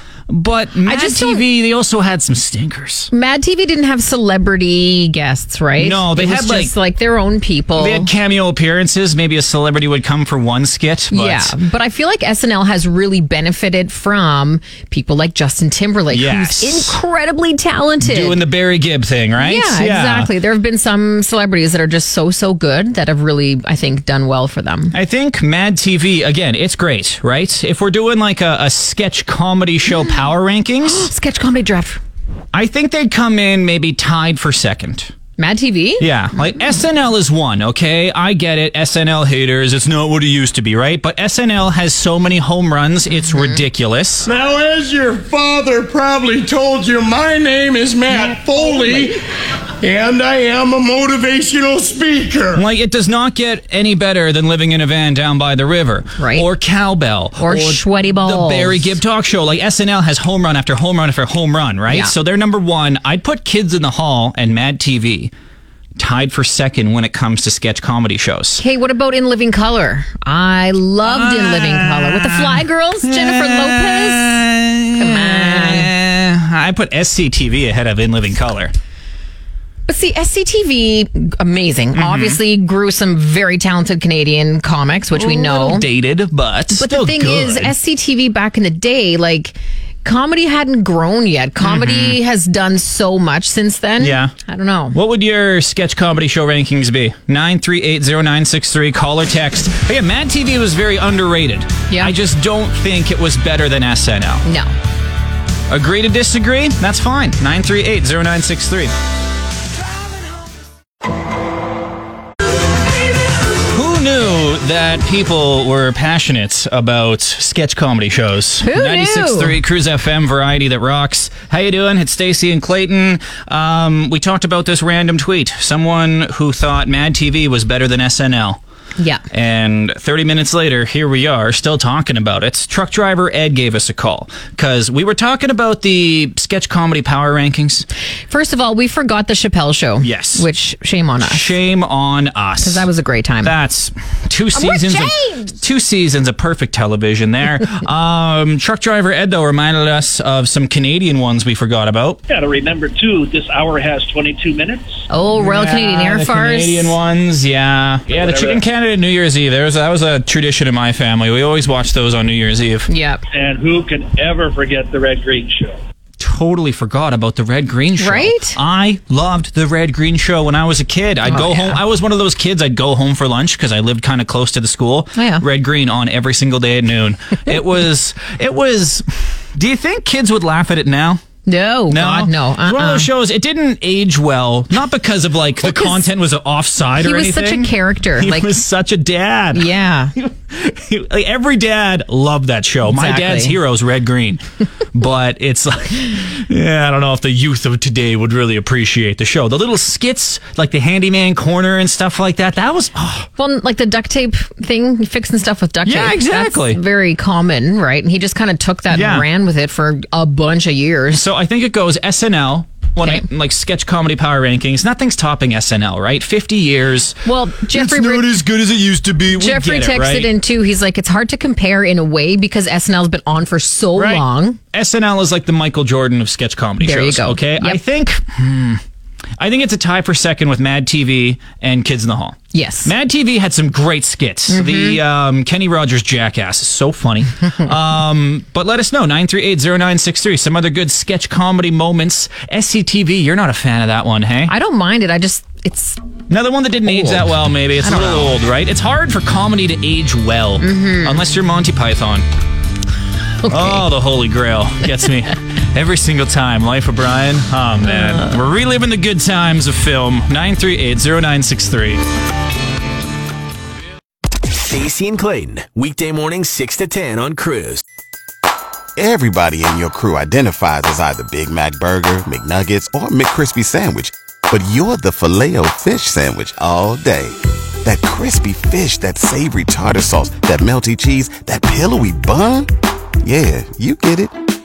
But Mad just don't- TV, they also had some stinkers. Mad TV didn't have celebrity guests, right? No, they It was had, like- just like their own people. They had cameo appearances. Maybe a celebrity would come for one skit. But yeah, but I feel like SNL has really benefited from people like Justin Timberlake, Yes. who's incredibly talented. Doing the Barry Gibb thing, right? yeah, exactly. There have been some celebrities that are just so so good that have really, I think, done well for them. I think Mad TV, again, it's great, right? If we're doing like a, a sketch comedy show power rankings, Sketch comedy draft. I think they'd come in maybe tied for second. Mad TV? Yeah, like SNL is one, okay? I get it. SNL haters, it's not what it used to be, right? But SNL has so many home runs, it's ridiculous. Now, as your father probably told you, my name is Matt Foley, and I am a motivational speaker. Like, it does not get any better than living in a van down by the river. Right. Or Cowbell. Or Sweaty Balls. The Barry Gibb talk show. Like, SNL has home run after home run after home run, right? Yeah. So they're number one. I'd put Kids in the Hall and Mad TV tied for second when it comes to sketch comedy shows. Okay, what about In Living Color? I loved In Living Color with the Ah. Fly Girls, Jennifer Lopez. Come on. I put SCTV ahead of In Living Color. But see, SCTV, amazing. Mm-hmm. Obviously, grew some very talented Canadian comics, which we know. dated, but Oh. But the thing is, SCTV back in the day, like comedy hadn't grown yet. Comedy has done so much since then. Mm-hmm. Yeah. I don't know. what would your sketch comedy show rankings be? Nine three eight zero nine six three. Call or text. But yeah, Mad TV was very underrated. Yeah. I just don't think it was better than SNL. No. Agree to disagree? That's fine. Nine three eight zero nine six three. Who knew that people were passionate about sketch comedy shows? Who knew? 96.3 Cruise FM variety that rocks. How you doing? It's Stacy and Clayton. Um, we talked about this random tweet. Someone who thought Mad TV was better than SNL. Yeah. And 30 minutes later, here we are, still talking about it. Truck driver Ed gave us a call because we were talking about the sketch comedy power rankings. First of all, we forgot the Chappelle show. Yes. Which shame on us. Shame on us. That was a great time. That's two seasons. James. Of, two seasons of perfect television there. um, truck driver Ed though reminded us of some Canadian ones we forgot about. Got to remember too, this hour has 22 minutes. oh, Royal Canadian Yeah, Air the Force. Canadian ones, yeah, yeah. The Whatever. Chicken Canada New Year's Eve. There was that was a tradition in my family. We always watched those on New Year's Eve. Yep. And who can ever forget the Red Green Show? Totally forgot about the Red Green Show. Right? Oh, I loved the Red Green Show when I was a kid. I'd go yeah. home. I was one of those kids. I'd go home for lunch because I lived kind of close to the school. Oh, yeah. Red Green on every single day at noon. it was. It was. Do you think kids would laugh at it now? No. No, God, no. It's one of Uh-uh. those shows. It didn't age well, not because of like the Because content was offside he or was such a anything. character, He like- was such a dad. Yeah. Like, every dad loved that show. My Exactly. dad's hero is Red Green, but it's like, yeah, I don't know if the youth of today would really appreciate the show. The little skits, like the handyman corner and stuff like that. That was oh, Well, like the duct tape thing, fixing stuff with duct Yeah, tape. That's exactly. very common, right? And he just kind of took that Yeah. and ran with it for a bunch of years. so. I think it goes SNL. When I, Okay. like sketch comedy power rankings, nothing's topping SNL, right? Fifty years. Well, Jeffrey it's Bri- not as good as it used to be. We Jeffrey get it, texted right? in too. He's like, it's hard to compare in a way because SNL's been on for so Right. long. SNL is like the Michael Jordan of sketch comedy There you shows. go. Okay, Yep. I think, hmm, I think it's a tie for second with Mad TV and Kids in the Hall. Yes. Mm-hmm. Mad TV had some great skits. The um, Kenny Rogers Jackass is so funny. um, but let us know nine three eight zero nine six three. Some other good sketch comedy moments. SCTV, you're not a fan of that one, hey? I don't mind it. I just, it's Another one that didn't age that well. Maybe it's a little old, right? It's hard for comedy to age well, unless you're Monty Python. okay. Oh, the Holy Grail gets me every single time. Life of Brian. Oh man, we're reliving the good times of film. Nine three eight zero nine six three. Stacey and Clayton, weekday morning 6 to 10 on Cruise. Everybody in your crew identifies as either Big Mac Burger, McNuggets, or McCrispy Sandwich. But you're the filet fish Sandwich all day. That crispy fish, that savory tartar sauce, that melty cheese, that pillowy bun. Yeah, you get it.